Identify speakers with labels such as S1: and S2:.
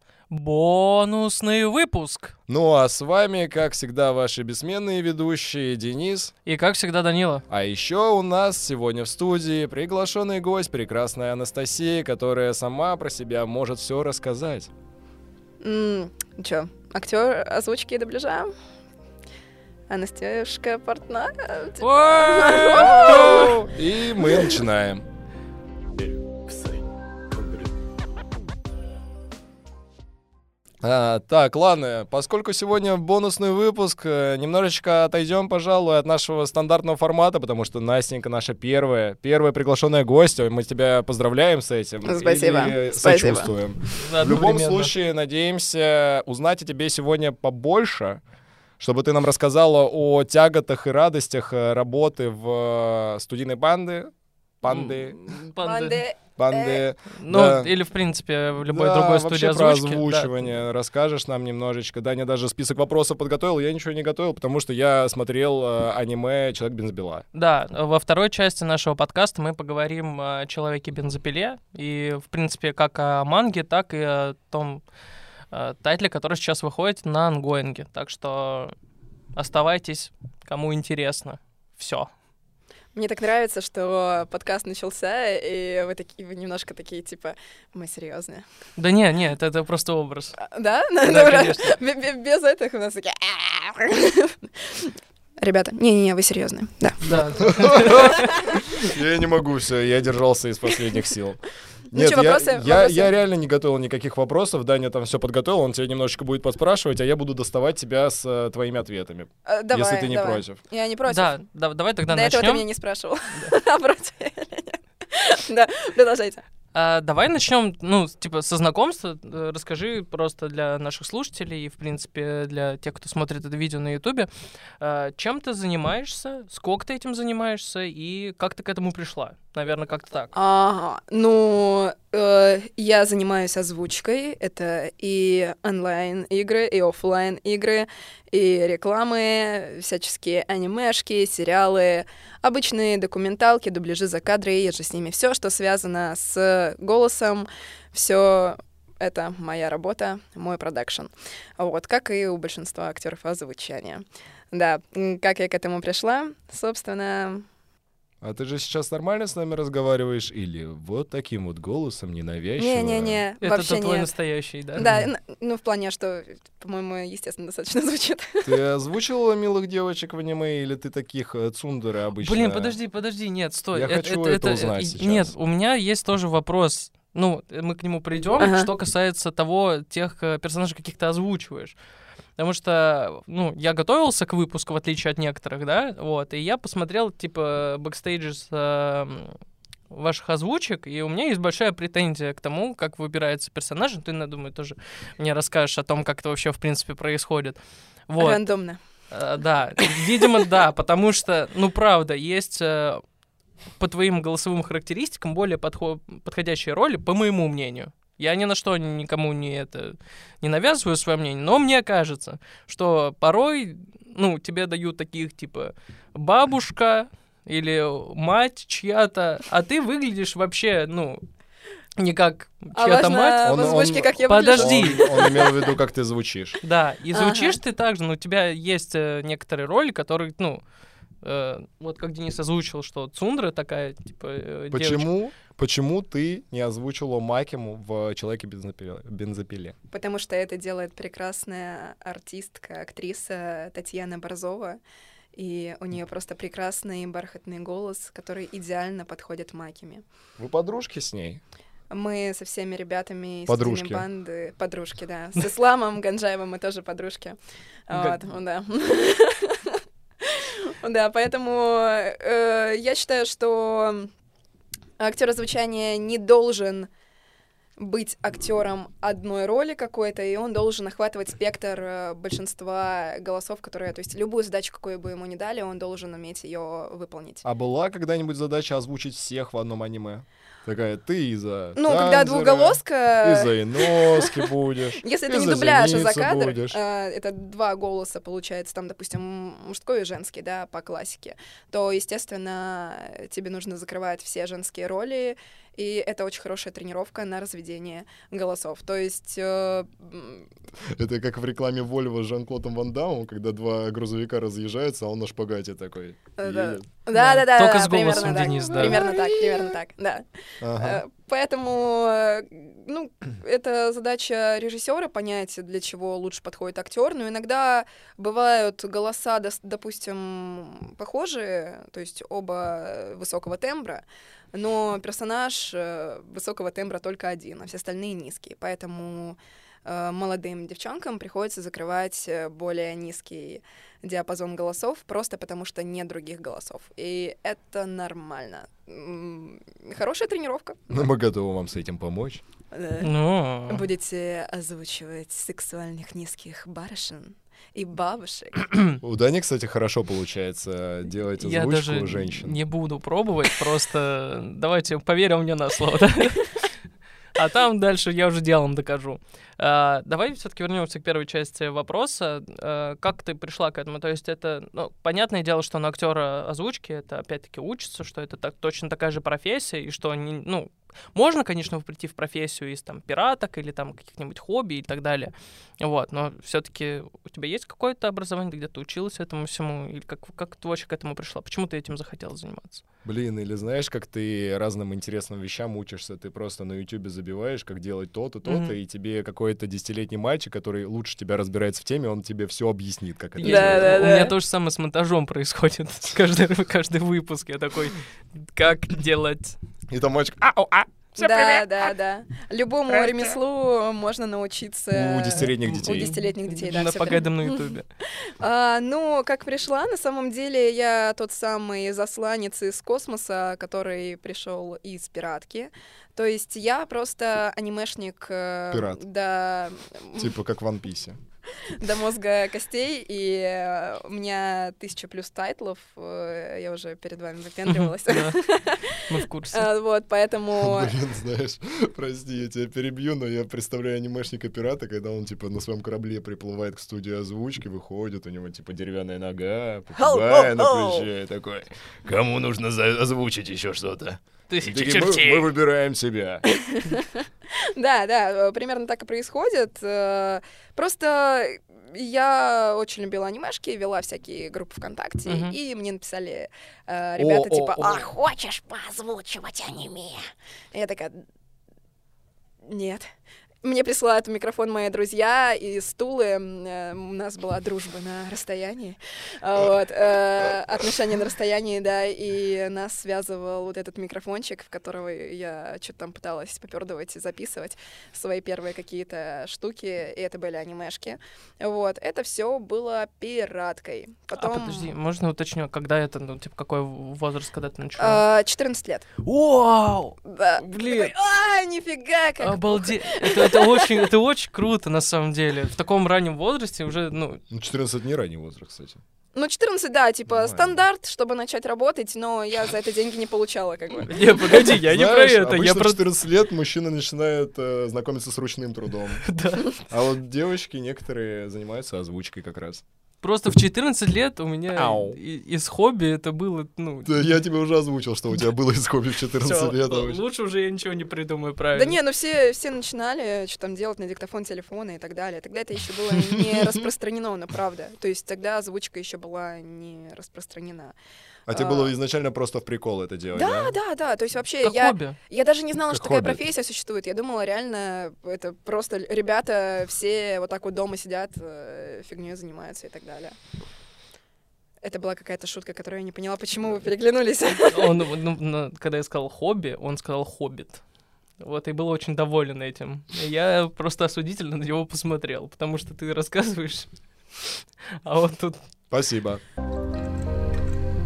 S1: Бонусный выпуск.
S2: Ну а с вами, как всегда, ваши бессменные ведущие Денис.
S1: И как всегда, Данила.
S2: А еще у нас сегодня в студии приглашенный гость, прекрасная Анастасия, которая сама про себя может все рассказать.
S3: М, ну чё, актер озвучки и дубляжа? Анастасия Портная?
S2: И мы начинаем. А, так, ладно, поскольку сегодня бонусный выпуск, э, немножечко отойдем, пожалуй, от нашего стандартного формата, потому что Настенька наша первая, первая приглашенная гостья, мы тебя поздравляем с этим.
S3: Спасибо,
S2: и
S3: спасибо.
S2: сочувствуем. В любом
S1: Одновременно.
S2: случае, надеемся узнать о тебе сегодня побольше, чтобы ты нам рассказала о тяготах и радостях э, работы в э, студийной банды, панды,
S1: М, панды.
S3: Банды.
S2: банды,
S1: Ну,
S2: Да.
S1: или, в принципе, в любой
S2: Да,
S1: другой
S2: вообще
S1: студии
S2: про
S1: озвучки. да.
S2: озвучивание расскажешь нам немножечко. Даня даже список вопросов подготовил, я ничего не готовил, потому что я смотрел э, аниме «Человек бензобила».
S1: Да, во второй части нашего подкаста мы поговорим о человеке-бензопиле и, в принципе, как о манге, так и о том э, тайтле, который сейчас выходит на ангоинге. Так что оставайтесь, кому интересно. Все.
S3: Мне так нравится, что подкаст начался, и вы такие, вы немножко такие, типа, мы серьезные.
S1: Да не, не, это, это просто образ.
S3: Да?
S1: Да,
S3: Добра-
S1: конечно.
S3: бе- бе- Без этих у нас такие... Ребята, не-не-не, вы серьезные, да.
S1: Да.
S2: Я не могу все, я держался из последних сил.
S3: Ну
S2: Нет,
S3: чё,
S2: я,
S3: вопросы?
S2: я-
S3: Вопросы?
S2: я реально не готовил никаких вопросов. Даня там все подготовил, он тебя немножечко будет подспрашивать, а я буду доставать тебя с э, твоими ответами,
S3: А, Давай,
S2: если ты не
S3: давай.
S2: против.
S3: Я не против.
S1: Да, да, давай тогда
S3: До этого ты
S1: начнем.
S3: меня не спрашивал. А против я или нет? Да, продолжайте.
S1: А, давай начнем, ну, с- типа, со знакомства. Э, Расскажи просто для наших слушателей и, в принципе, для тех, кто смотрит это видео на Ютубе, э, чем ты занимаешься, сколько ты этим занимаешься и как ты к этому пришла? Наверное, как-то
S3: А,
S1: так.
S3: Ага, ну, э, я занимаюсь озвучкой. Это и онлайн-игры, и оффлайн-игры, и рекламы, всяческие анимешки, сериалы, обычные документалки, дубляжи за кадры, и я же с ними все, что связано с голосом, все это моя работа, мой продакшн. Вот, как и у большинства актеров озвучания. Да, м, как я к этому пришла, собственно,
S2: А ты же сейчас нормально с нами разговариваешь или вот таким вот голосом ненавязчиво?
S3: не-не-не,
S1: Это
S3: вообще
S1: тот твой
S3: нет.
S1: настоящий, да?
S3: Да, н- ну в плане, что, по-моему, естественно, достаточно звучит.
S2: Ты озвучивала милых девочек в аниме или ты таких э, цундеры обычно?
S1: Блин, подожди, подожди, нет, стой.
S2: Я
S1: Э-
S2: хочу это узнать
S1: э,
S2: сейчас.
S1: Нет, у меня есть тоже вопрос. Ну, э, мы к нему придем,
S3: Ага.
S1: что касается того, тех э, персонажей, каких ты озвучиваешь. Потому что, ну, я готовился к выпуску, в отличие от некоторых, да, вот, и я посмотрел, типа, бэкстейджи с эм, ваших озвучек, и у меня есть большая претензия к тому, как выбирается персонаж. Ну, Ты, я думаю, тоже мне расскажешь о том, как это вообще, в принципе, происходит. Вот.
S3: Рандомно.
S1: Э, Да, видимо, да, потому что, ну, правда, есть э, по твоим голосовым характеристикам более подхо- подходящие роли, по моему мнению. Я ни на что ни- никому не это не навязываю свое мнение, но мне кажется, что порой, ну, тебе дают таких типа бабушка или мать чья-то, а ты выглядишь вообще, ну, не как
S3: А
S1: чья-то мать.
S3: важно
S2: Он-
S3: в озвучке,
S2: он-
S3: как я
S1: Подожди.
S2: Он, он имел в виду, как ты звучишь.
S1: Да, и
S3: Ага.
S1: звучишь ты так же, но у тебя есть э, некоторые роли, которые, ну, э, вот как Денис озвучил, что Цундра такая, типа, э, девочка.
S2: Почему? Почему ты не озвучила Макиму в человеке бензопиле? бензопиле?
S3: выгляжу, Потому что это делает прекрасная артистка, актриса Татьяна Борзова. И у нее просто прекрасный бархатный голос, который идеально подходит Макиме.
S2: Вы подружки с ней?
S3: Мы со всеми ребятами из
S2: Подружки.
S3: «Студийной банды, подружки, да. С Исламом Ганджаевым мы тоже подружки.
S1: Га-
S3: Вот, да. Да, поэтому э, я считаю, что актер озвучания не должен быть актером одной роли какой-то, и он должен охватывать спектр э, большинства голосов, которые, то есть любую задачу, какую бы ему ни дали, он должен уметь ее выполнить.
S2: А была когда-нибудь задача озвучить всех в одном аниме? Такая, ты из-за
S3: Ну, когда э, двухголоска,
S2: Из-за иноски будешь.
S3: если
S2: и
S3: ты не
S2: за
S3: дубляешь, а за
S2: зеницу
S3: кадр,
S2: будешь.
S3: э, это два голоса получается, там, допустим, мужской и женский, да, по классике, то, естественно, тебе нужно закрывать все женские роли, и это очень хорошая тренировка на разведение голосов. То есть э, м,
S2: Это как в рекламе Volvo с Жан-Клодом Ван Дамом, когда два грузовика разъезжаются, а он на шпагате такой.
S3: э, да.
S2: едет.
S3: Да, да, да.
S1: Только с
S3: примерно
S1: голосом,
S3: так.
S1: Денис, да.
S3: Примерно так, примерно так, да.
S2: Ага.
S3: Э, Поэтому, э, ну, это задача режиссера понять, для чего лучше подходит актер. Но иногда бывают голоса, дос- допустим, похожие, то есть оба высокого тембра, но персонаж э, высокого тембра только один, а все остальные низкие. Поэтому э, молодым девчонкам приходится закрывать э, более низкий диапазон голосов, просто потому что нет других голосов. И это нормально. М, Хорошая тренировка.
S2: Ну, мы готовы вам с этим помочь.
S3: Э,
S1: Ну,
S3: Будете озвучивать сексуальных низких барышень и бабушек.
S2: У Дани, кстати, хорошо получается делать
S1: я даже
S2: озвучку женщин.
S1: не буду пробовать, просто давайте поверим мне на слово. да? А там дальше я уже делом докажу. А, Давай все-таки вернемся к первой части вопроса. А, Как ты пришла к этому? То есть это, ну, понятное дело, что на актера озвучки это опять-таки учится, что это так, точно такая же профессия, и что, они, ну, можно, конечно, прийти в профессию из там пираток или там каких-нибудь хобби и так далее. Вот, но все-таки у тебя есть какое-то образование, ты где-то училась этому всему, или как, как ты вообще к этому пришла? Почему ты этим захотела заниматься?
S2: Блин, или знаешь, как ты разным интересным вещам учишься, ты просто на Ютубе забиваешь, как делать то-то, то-то,
S1: Мгм.
S2: и тебе какой-то десятилетний мальчик, который лучше тебя разбирается в теме, он тебе все объяснит, как это
S1: Я-
S2: делать.
S3: да,
S1: у
S3: да.
S1: меня то же самое с монтажом происходит. Каждый, каждый выпуск я такой, как делать?
S2: И там мальчик, ау, а, Всё,
S3: Да,
S2: привет.
S3: да, да. Любому ремеслу можно научиться.
S2: у десятилетних
S1: у
S2: детей.
S3: У десятилетних детей, да.
S1: на
S3: всё
S1: погодом на
S3: верно.
S1: Ютубе.
S3: А, ну, как пришла, на самом деле я тот самый засланец из космоса, который пришел из пиратки. То есть я просто анимешник э,
S2: Пират.
S3: до,
S2: Типа как в One Piece.
S3: до мозга костей, и э, у меня тысяча плюс тайтлов, э, я уже перед вами выпендривалась.
S1: Да, Мы в курсе.
S3: А, Вот, поэтому...
S2: Блин, знаешь, прости, я тебя перебью, но я представляю анимешника пирата, когда он типа на своем корабле приплывает к студии озвучки, выходит, у него типа деревянная нога, попугай на
S3: Хо-хо-хо!
S2: плече, и такой. Кому нужно за- озвучить еще что-то?
S1: Тысячи
S2: Такие, «Мы- Мы
S1: чертей.
S2: выбираем себя.
S3: Да, да, э, примерно так и происходит. Э, Просто я очень любила анимешки, вела всякие группы ВКонтакте,
S1: Мгм.
S3: и мне написали э, ребята
S2: О,
S3: типа,
S2: о, о.
S3: а хочешь поозвучивать аниме? И я такая, нет. Мне присылают в микрофон мои друзья и стулы. М, э, У нас была дружба на расстоянии. А, Вот, э, отношения на расстоянии, да, и нас связывал вот этот микрофончик, в которого я что-то там пыталась попердывать и записывать свои первые какие-то штуки, и это были анимешки. Вот, это все было пираткой.
S1: А
S3: Потом...
S1: подожди, можно уточню, когда это, ну, типа, какой возраст, когда ты начала?
S3: э, 14 лет.
S1: Вау!
S3: Да.
S1: Блин.
S3: Такой, А, нифига, как
S1: Обалдеть. Это, это очень, это очень круто, на самом деле. В таком раннем возрасте уже, ну,
S2: Ну, 14 не ранний возраст, кстати.
S3: Ну, 14, да, типа,
S2: Нормально.
S3: стандарт, чтобы начать работать, но я за это деньги не получала, как бы.
S1: не, погоди, я не про
S2: Знаешь,
S1: это, я
S2: обычно
S1: про...
S2: в 14 лет мужчины начинают э, знакомиться с ручным трудом.
S1: Да.
S2: А вот девочки некоторые занимаются озвучкой как раз.
S1: Просто в 14 лет у меня
S2: Ау.
S1: и- из хобби это было, ну...
S2: Да, Я тебе уже озвучил, что у тебя было из хобби в 14
S1: всё,
S2: лет.
S1: л-
S2: вообще.
S1: лучше уже я ничего не придумаю, правильно?
S3: Да не, ну все, все начинали э, что там делать на диктофон телефона и так далее. Тогда это еще было не распространено, но правда. То есть тогда озвучка еще была не распространена.
S2: А тебе
S3: а-
S2: было изначально просто в прикол это делать,
S3: Да, да, да. То есть вообще
S1: Как
S3: я,
S1: хобби.
S3: я даже не знала,
S2: Как
S3: что такая
S2: хобби.
S3: профессия существует. Я думала, реально, это просто л- ребята все вот так вот дома сидят, э, фигней занимаются и так далее. Это была какая-то шутка, которую я не поняла, почему вы переглянулись.
S1: Он, ну, на- когда я сказал хобби, он сказал хоббит. Вот, и был очень доволен этим. Я просто осудительно на него посмотрел, потому что ты рассказываешь, а вот тут
S2: Спасибо.